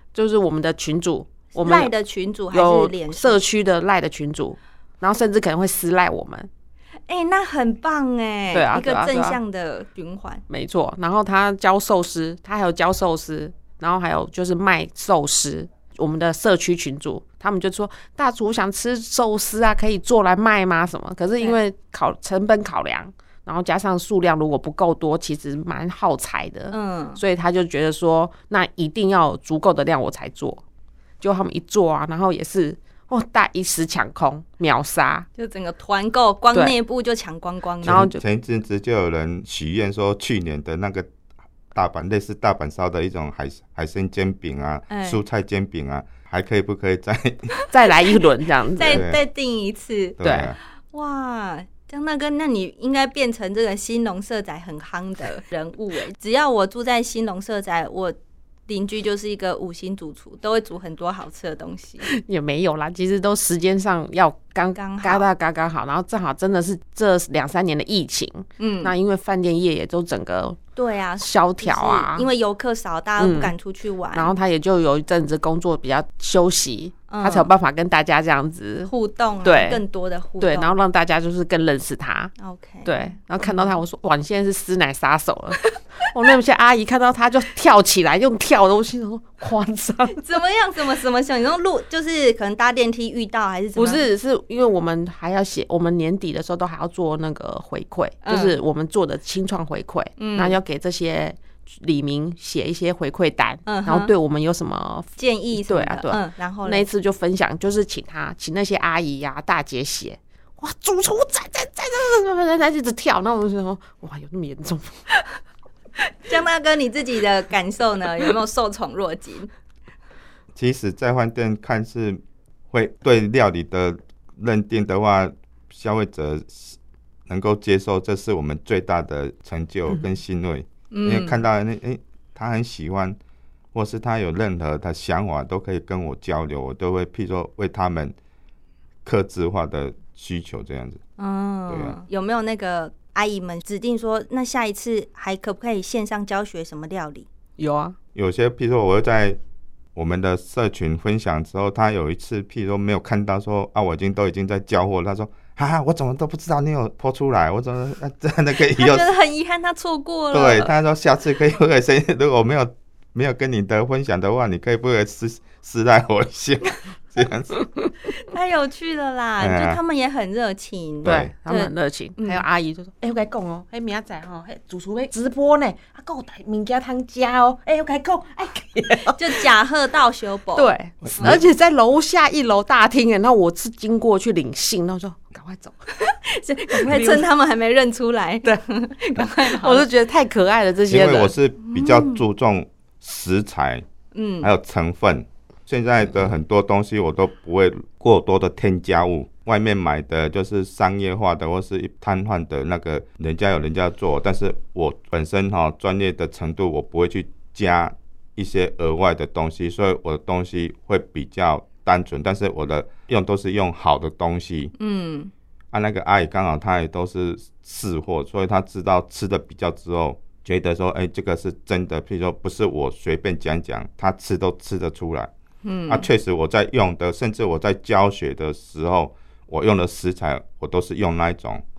就是我们的群主，我赖们的群主还是有脸社社？区的赖的群主，然后甚至可能会私赖我们。哎、那很棒哎、对啊一个对啊对正啊向的循环。没错，然后他教寿司，他还有教寿司，然后还有就是卖寿司。我们的社区群主，他们就说大厨想吃寿司啊，可以做来卖吗？什么？可是因为考成本考量，然后加上数量如果不够多，其实蛮耗材的，嗯，所以他就觉得说，那一定要有足够的量我才做。就他们一做啊，然后也是哦，大一时抢空，秒杀。就整个团购光对内部就抢光光了，然后前就前一阵子就有人许愿说，去年的那个大阪类似大阪烧的一种海海参煎饼啊，哎蔬菜煎饼啊，还可以不可以再 再来一轮这 样子，再对再订一次。对啊、哇，江大哥，那你应该变成这个新农社宅很夯的人物哎！ 只要我住在新农社宅，我邻居就是一个五星主厨，都会煮很多好吃的东西。也没有啦，其实都时间上要刚刚好嘎到刚刚好，然后正好真的是这两三年的疫情，嗯，那因为饭店业也都整个对啊，萧就条啊是，因为游客少，大家都不嗯敢出去玩。然后他也就有一阵子工作比较休息，嗯他才有办法跟大家这样子互动、啊，对更多的互动，哎对，然后让大家就是更认识他。 OK，对，然后看到他，我说哇，你现在是师奶杀手了。 我那些阿姨看到他就跳起来，用跳的，我心想说夸张。 怎么样？怎么怎么想？你用路就是可能搭电梯遇到还是怎不么样？是，是因为我们还要写，我们年底的时候都还要做那个回馈，嗯就是我们做的清创回馈，嗯然后要给这些李明写一些回馈单，嗯哼然后对我们有什么。建议什么的对啊对嗯，然后那嘞一次就分享，就是请他请那些阿姨呀、大姐写，哇，主厨在在在在在在在一直跳，那我就说哇，有那么严重吗？江大哥，你自己的感受呢？ 有没有受宠若惊？其实，在饭店看是会对料理的认定的话，消费者能够接受，这是我们最大的成就跟欣慰。因为嗯，看到那诶、他很喜欢，或是他有任何的想法，都可以跟我交流，我都会譬如说为他们克制化的需求这样子。对嗯啊，有没有那个阿姨们指定说，那下一次还可不可以线上教学什么料理？有啊，有些譬如说，我会在我们的社群分享之后，他有一次譬如说没有看到说啊，我已经都已经在交货了，他说哈哈，我怎么都不知道你有抛出来，我怎么啊真的可以他有觉？得很遗憾，他错过了。 对，他说下次可以不可以先？如果没有没有跟你的分享的话，你可以不可以私私赖我一下这样子？太有趣了啦！哎呀就他们也很热情，对对他们很热情，嗯还有阿姨就说：“哎、我跟你讲哦、迄明仔载吼，迄主厨要直播呢，啊，还有带物件通食哦。哎、我跟你讲，哎，就假贺到修补。，对，而且在楼下一楼大厅耶，然后我是经过去领信，然后说赶快走，赶快趁他们还没认出来，对， 赶快跑 我就觉得太可爱了这因些为我人。是比较注重食材，嗯还有成分。现在的很多东西我都不会过多的添加物，外面买的就是商业化的或是一摊贩的那个，人家有人家做，但是我本身哈、专业的程度我不会去加一些额外的东西，所以我的东西会比较单纯，但是我的用都是用好的东西。嗯，啊，那个阿姨刚好她也都是试货，所以她知道吃的比较之后，觉得说，哎、这个是真的。譬如说，不是我随便讲讲，她吃都吃得出来。嗯，啊，确实我在用的，甚至我在教学的时候，我用的食材我都是用那一种